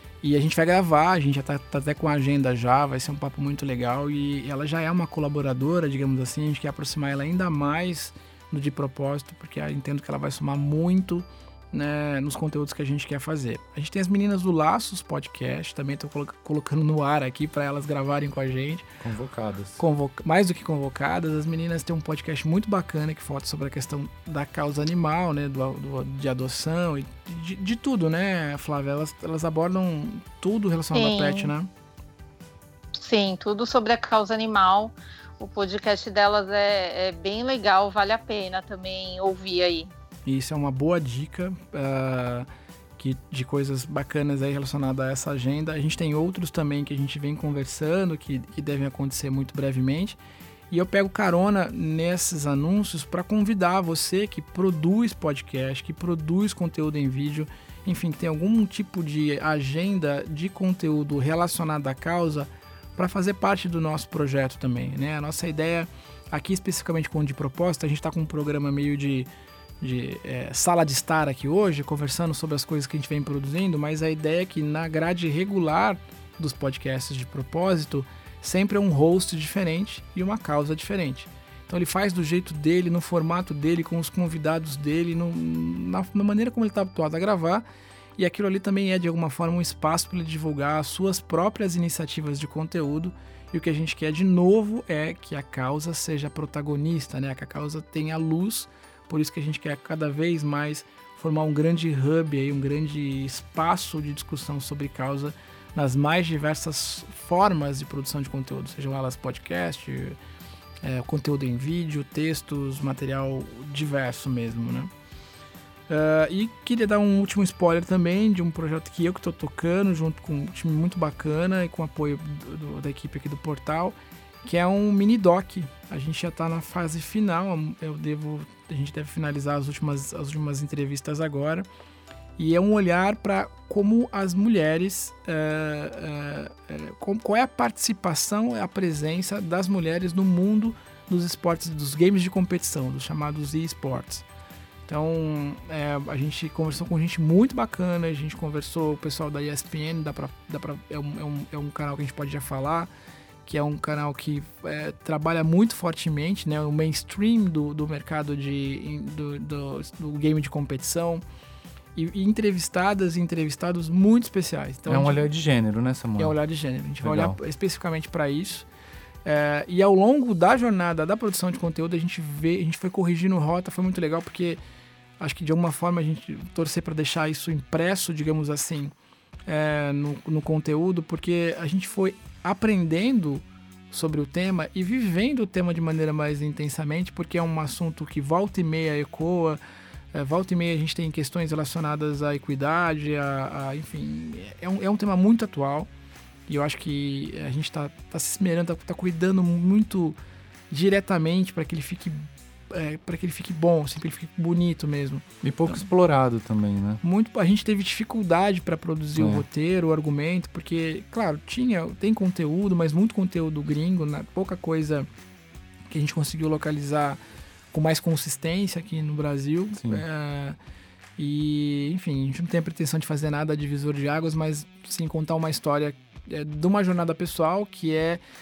E a gente vai gravar, a gente já tá, tá, até com a agenda já, vai ser um papo muito legal. E ela já é uma colaboradora, digamos assim, a gente quer aproximar ela ainda mais no de propósito, porque eu entendo que ela vai somar muito né, nos conteúdos que a gente quer fazer. A gente tem as meninas do Laços Podcast, também estou colocando no ar aqui para elas gravarem com a gente. Convocadas. Convoca mais do que convocadas, as meninas têm um podcast muito bacana que fala sobre a questão da causa animal, né, do, do de adoção e de, de, tudo, né, Flávia? Elas, elas abordam tudo relacionado Sim. a pet, né? Sim, tudo sobre a causa animal. O podcast delas é, é bem legal, vale a pena também ouvir aí. Isso é uma boa dica uh, que, de coisas bacanas aí relacionadas a essa agenda. A gente tem outros também que a gente vem conversando, que, que devem acontecer muito brevemente. E eu pego carona nesses anúncios para convidar você que produz podcast, que produz conteúdo em vídeo, enfim, tem algum tipo de agenda de conteúdo relacionado à causa, para fazer parte do nosso projeto também. Né? A nossa ideia, aqui especificamente com o de proposta, a gente está com um programa meio de de é, sala de estar aqui hoje, conversando sobre as coisas que a gente vem produzindo, mas a ideia é que na grade regular dos podcasts de propósito, sempre é um host diferente e uma causa diferente. Então ele faz do jeito dele, no formato dele, com os convidados dele, no, na, na, maneira como ele está habituado a gravar. E aquilo ali também é, de alguma forma, um espaço para ele divulgar as suas próprias iniciativas de conteúdo. E o que a gente quer de novo é que a causa seja protagonista, né? que a causa tenha luz por isso que a gente quer cada vez mais formar um grande hub, aí, um grande espaço de discussão sobre causa nas mais diversas formas de produção de conteúdo, sejam elas podcast, é, conteúdo em vídeo, textos, material diverso mesmo, né? Uh, e queria dar um último spoiler também de um projeto que eu que estou tocando junto com um time muito bacana e com apoio do, do, da equipe aqui do portal, que é um mini doc. A gente já está na fase final, eu devo, a gente deve finalizar as últimas, as últimas entrevistas agora. E é um olhar para como as mulheres, é, é, é, qual é a participação, a presença das mulheres no mundo dos esportes, dos games de competição, dos chamados e-sports. Então, é, a gente conversou com gente muito bacana, a gente conversou com o pessoal da ESPN, dá pra, dá pra, é, um, é, um, é um canal que a gente pode já falar que é um canal que é, trabalha muito fortemente, né, o mainstream do, do mercado de, do, do, do game de competição. E, e, entrevistadas e entrevistados muito especiais. Então, é um olhar de gênero, né, Samuel? É um olhar de gênero. A gente Legal. vai olhar especificamente para isso. É, e ao longo da jornada da produção de conteúdo, a gente vê, a gente foi corrigindo rota, foi muito legal, porque acho que de alguma forma a gente torcer para deixar isso impresso, digamos assim, é, no, no conteúdo, porque a gente foi aprendendo sobre o tema e vivendo o tema de maneira mais intensamente, porque é um assunto que volta e meia ecoa, é, volta e meia a gente tem questões relacionadas à equidade, a, a enfim, é um, é um tema muito atual e eu acho que a gente está tá se esmerando, está tá cuidando muito diretamente para que ele fique é, para que ele fique bom, assim, para ele fique bonito mesmo. E pouco então, explorado também, né? Muito, a gente teve dificuldade para produzir é. o roteiro, o argumento, porque, claro, tinha, tem conteúdo, mas muito conteúdo gringo, né? pouca coisa que a gente conseguiu localizar com mais consistência aqui no Brasil. É, e, enfim, a gente não tem a pretensão de fazer nada divisor de águas, mas sim contar uma história é, de uma jornada pessoal que é